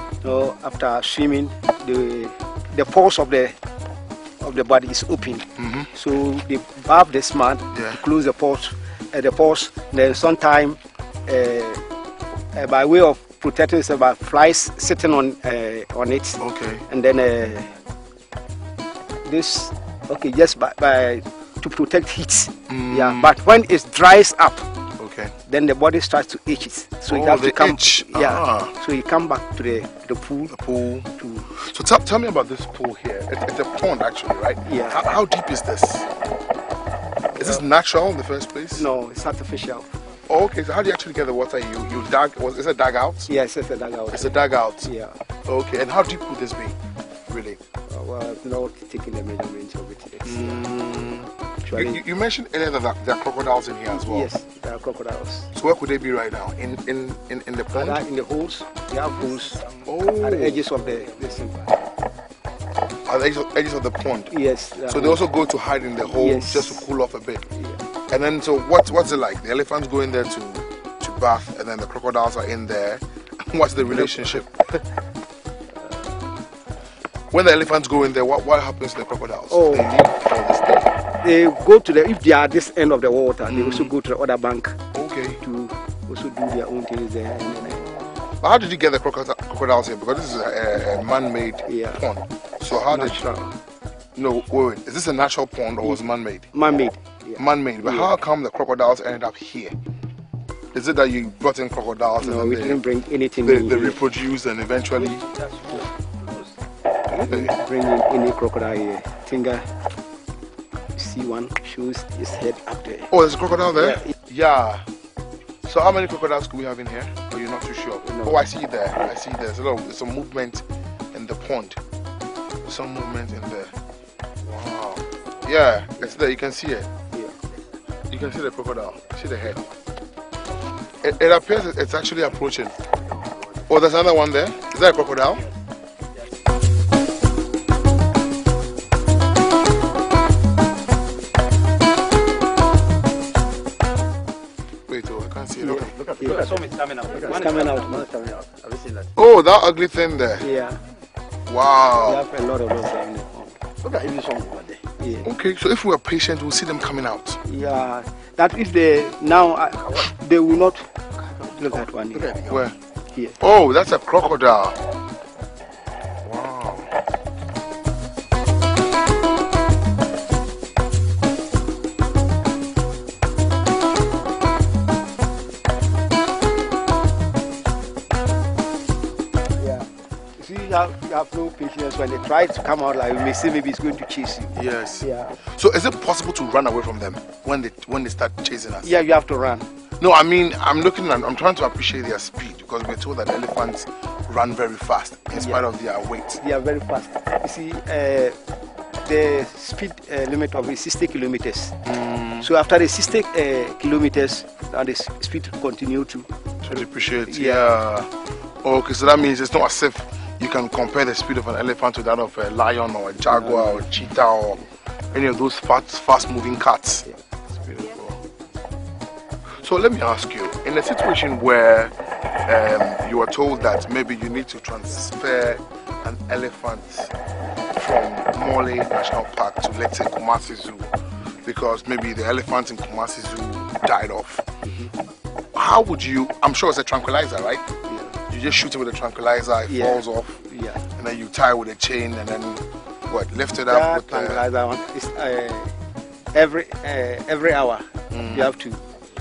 So after swimming, the the pores of the of the body is open. So they bath the smart, Yeah. close the pores, uh, the pores. Then sometime, uh, uh, by way of protecting itself, by flies sitting on uh, on it, Okay. and then uh, this okay just by, by to protect heat. Yeah, but when it dries up, Okay. then the body starts to itch it. So Oh, it has the to come. itch. Yeah. Ah. So you come back to the the pool The pool. to So tell, tell me about this pool here. It, it's a pond actually, right? Yeah. How, how deep is this? Is this natural in the first place? No, it's artificial. Oh, okay. So how do you actually get the water? You you dug? Was is it dug out? Yes, it's a dugout. It's a dug out. Yeah. Okay. And how deep would this be? Really? Uh, well, I've not taking the measurement of it. It's, You, actually, you- you mentioned earlier that there are crocodiles in here as well. yes, there are crocodiles. So where could they be right now? In in in, in the pond? in the holes, they have holes Oh. at the edges of the this thing. at the edges of, edges of the pond. Yes. So they also go to hide in the hole Yes. just to cool off a bit. Yeah. And then, so what, what's it like? The elephants go in there to, to bath, and then the crocodiles are in there. What's the relationship? when the elephants go in there, what, what happens to the crocodiles? Oh. They they go to the if they are this end of the water, they also mm. go to the other bank Okay. to also do their own things there. And then, But how did you get the crocodiles here? Because this is a, a man-made Yeah. pond. So how did natural, no wait, wait, is this a natural pond or was man-made? man-made. Yeah. Man-made. But Yeah. how come the crocodiles ended up here? Is it that you brought in crocodiles No, and we then didn't bring anything. they, in they here. reproduced and eventually? Okay. bring in any crocodile here. Tinga, see one shows his head up there. Oh, there's a crocodile there. Yeah. Yeah. So how many crocodiles could we have in here? Or you're not too sure? No. Oh, I see there. I see there's a lot. There's some movement in the pond. Some movement in there. Wow. Yeah, it's there. You can see it. Yeah. You can see the crocodile. See the head. It, it appears it's actually approaching. Oh, there's another one there. Is that a crocodile? Wait, oh, I can't see it. Okay. Look at It's coming out. It's coming out. Have you seen that? Oh, that ugly thing there. Yeah. We Wow. have a lot of those. Look at even some over there. Yeah. Okay, so if we are patient, we'll see them coming out. Yeah. that is the now uh, they will not look at one here. Where? here. Oh, that's a crocodile. Have, you have no patience when they try to come out. Like you may say, maybe it's going to chase you. Yes. Yeah. So is it possible to run away from them when they when they start chasing us? Yeah, you have to run. No, I mean I'm looking at I'm trying to appreciate their speed because we're told that elephants run very fast in spite of their weight. They are very fast. You see, uh, the speed uh, limit of is 60 kilometers. So after the 60 uh, kilometers, and the speed continue to. To appreciate. Yeah. Yeah. Okay, so that means it's not as if you can compare the speed of an elephant to that of a lion or a jaguar or a cheetah or any of those fast fast moving cats. It's beautiful. So let me ask you, in a situation where um, you are told that maybe you need to transfer an elephant from Mole National Park to let's say Kumasi Zoo because maybe the elephant in Kumasi Zoo died off. How would you? I'm sure it's a tranquilizer, right? You just shoot it with a tranquilizer, it Yeah. falls off, Yeah. and then you tie it with a chain, and then what? Lift it up That with the, tranquilizer one is uh, every uh, every hour you have to